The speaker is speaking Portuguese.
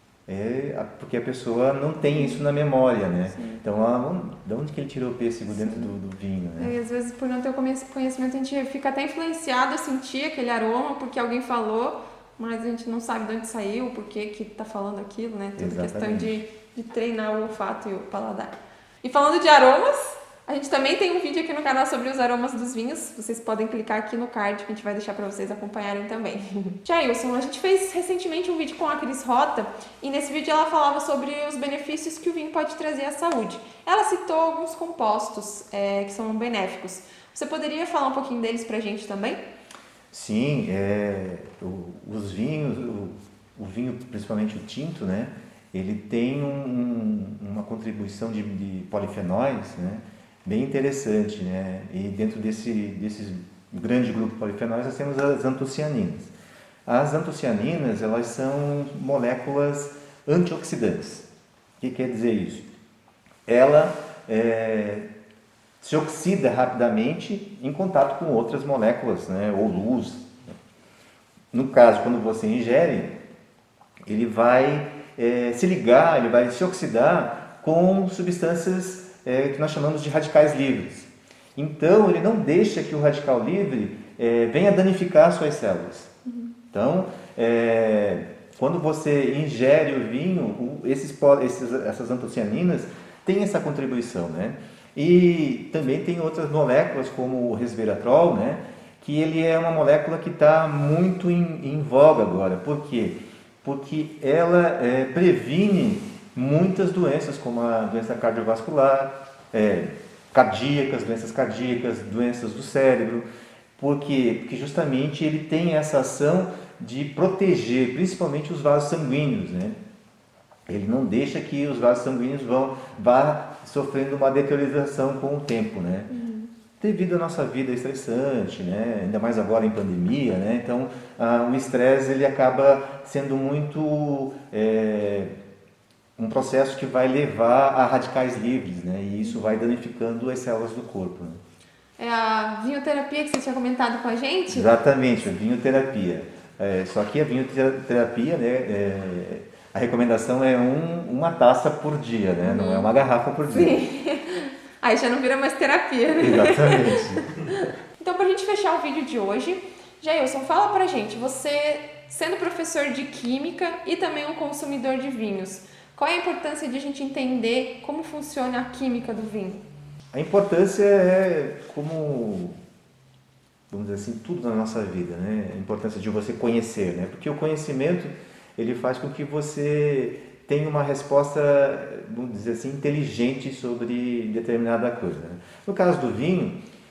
é porque a pessoa não tem isso na memória, né? Sim. Então, ah, de onde que ele tirou o pêssego dentro do, do, vinho, né? E às vezes, por não ter o conhecimento, a gente fica até influenciado a sentir aquele aroma porque alguém falou, mas a gente não sabe de onde saiu, por que que tá falando aquilo, né? Tudo questão de, de treinar o olfato e o paladar. E falando de aromas, a gente também tem um vídeo aqui no canal sobre os aromas dos vinhos. Vocês podem clicar aqui no card que a gente vai deixar para vocês acompanharem também. Jailson, a gente fez recentemente um vídeo com a Cris Rota e nesse vídeo ela falava sobre os benefícios que o vinho pode trazer à saúde. Ela citou alguns compostos é, que são benéficos. Você poderia falar um pouquinho deles para a gente também? Sim, é, o, os vinhos, o, o, vinho, principalmente o tinto, né, ele tem um, uma contribuição de, de, polifenóis né, bem interessante. Né, e dentro desse, desses grande grupo de polifenóis nós temos as antocianinas. As antocianinas elas são moléculas antioxidantes. O que quer dizer isso? Ela é, se oxida rapidamente em contato com outras moléculas, né, ou luz. No caso, quando você ingere, ele vai é, se ligar, ele vai se oxidar com substâncias é, que nós chamamos de radicais livres. Então, ele não deixa que o radical livre é, venha danificar suas células. Então, é, quando você ingere o vinho, esses, esses, essas antocianinas têm essa contribuição, né? E também tem outras moléculas como o resveratrol, né? que ele é uma molécula que está muito em, em, voga agora. Por quê? Porque ela é, previne muitas doenças, como a doença cardiovascular, é, cardíacas, doenças cardíacas, doenças do cérebro. Por quê? Porque justamente ele tem essa ação de proteger principalmente os vasos sanguíneos, né? Ele não deixa que os vasos sanguíneos vão vá sofrendo uma deteriorização com o tempo, né? Uhum devido à nossa vida estressante, né? ainda mais agora em pandemia, né? então ah, o estresse ele acaba sendo muito é, um processo que vai levar a radicais livres, né? e isso vai danificando as células do corpo. Né? É a vinhoterapia que você tinha comentado com a gente? Exatamente, a vinhoterapia. É, só que a vinhoterapia, né, é, a recomendação é um, uma taça por dia, né? Não é uma garrafa por dia. Sim. Aí já não vira mais terapia, né? Exatamente. então, pra gente fechar o vídeo de hoje, Jailson, fala pra gente, você sendo professor de química e também um consumidor de vinhos, qual é a importância de a gente entender como funciona a química do vinho? A importância é como, vamos dizer assim, tudo na nossa vida, né? A importância de você conhecer, né? Porque o conhecimento, ele faz com que você tem uma resposta, vamos dizer assim, inteligente sobre determinada coisa. Né? No caso do vinho,